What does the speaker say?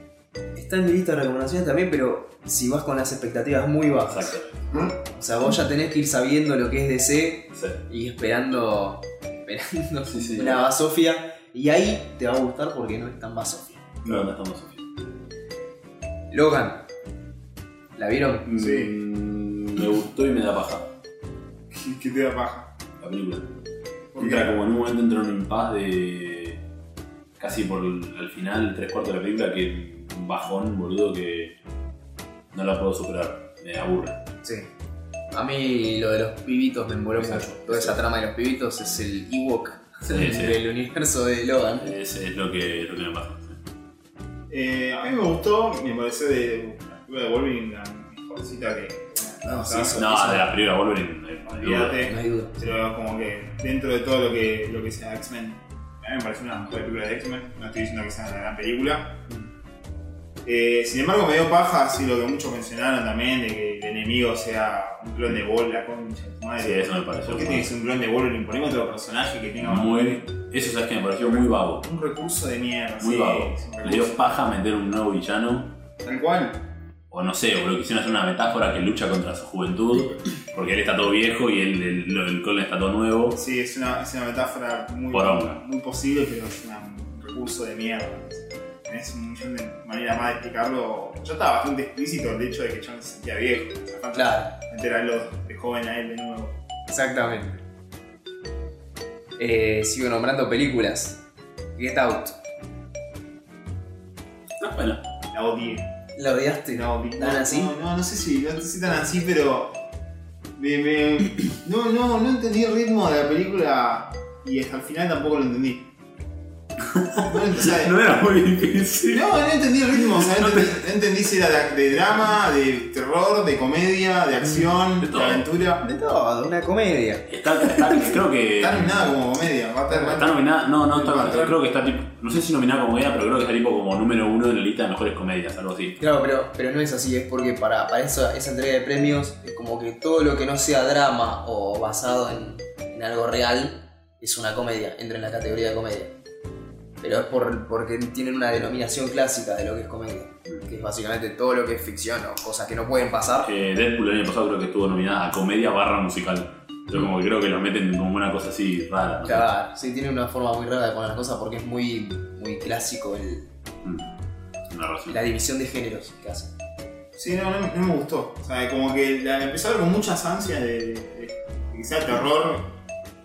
Está en mi lista de recomendaciones también, pero si vas con las expectativas muy bajas. Exacto. O sea, vos ya tenés que ir sabiendo lo que es DC Sí. y esperando. esperando Sí, sí. una basofia. Y ahí te va a gustar porque no es tan basofia. No, no estamos Sofía. Logan. ¿La vieron? Sí. Mm, Me gustó y me da paja ¿Qué, qué te da paja? la película. ¿Por Entra qué? como en un momento entra en un impas de. casi por el al final, tres cuartos de la película, que un bajón, boludo, que no la puedo superar. Me aburre. Sí. A mí lo de los pibitos me envoló mucho. Exacto. Toda esa trama de los pibitos es el Ewok Sí, sí. del universo de Logan. Ese es lo que, lo que me pasa. Eh, a mí me gustó, me parece de la película de Wolverine la mejorcita que. No, o sí, sea, sí. No, de la primera Wolverine. eh, olvídate. No hay duda. Pero como que dentro de todo lo que, lo que sea X-Men, a mí me parece una mejor película de X-Men, no estoy diciendo que sea una gran película. Eh, sin embargo, me dio paja así lo que muchos mencionaron también, de que el enemigo sea un clon de Wolverine, la concha de tu madre. Sí, eso me pareció ¿Por qué mal. tiene que ser un clon de Wolverine? Poneme otro personaje que tenga Muy, eso sabes que me pareció muy vago. un recurso de mierda. Muy sí, vago. es un Le dio recurso. paja meter un nuevo villano. Tal cual. O no sé, o lo quisieron hacer una metáfora que lucha contra su juventud. Porque él está todo viejo y él, el, el, Colin está todo nuevo. Sí, es una, es una metáfora muy, Poronga. muy posible, pero es una- un recurso de mierda. Tenés un millón de maneras más de explicarlo. Ya estaba bastante explícito el hecho de que John se sentía viejo. O sea, falta Claro, meter a los de joven a él de nuevo. exactamente. Eh, sigo nombrando películas. Get Out. Ah, bueno. La odié. ¿La odiaste? La odié. ¿Tan así? No, no, no sé si, no sé si tan así, pero. me- me- no, no, no entendí el ritmo de la película y hasta el final tampoco lo entendí. No, o sea, No era muy difícil. No, no entendí el ritmo, o sea, no entendí, no entendí si era de, de drama, de terror, de comedia, de acción, De de, todo. aventura. De todo, una comedia. Está, está- creo que. Está nominada como comedia, va a estar- va a Eh, Está estar- nominada, no, no, está, Encontrar- creo que está tipo, no sé si nominada como comedia, pero creo que está tipo como número uno en la lista de mejores comedias, algo así. Claro, pero, pero no es así, es porque para, para esa, esa entrega de premios es como que todo lo que no sea drama o basado en, en algo real es una comedia, entra en la categoría de comedia. Pero es por, porque tienen una denominación clásica de lo que es comedia, que es básicamente todo lo que es ficción o cosas que no pueden pasar. Eh, Deadpool el año pasado creo que estuvo nominada a comedia barra musical. Yo como que creo que lo meten como una cosa así rara. ¿no? Claro, sí, tiene una forma muy rara de poner las cosas porque es muy, muy clásico el- Mm. Una razón. la división de géneros que hacen. Sí, no, no, no me gustó. O sea, como que la empecé a ver con muchas ansias de, de- de que sea terror,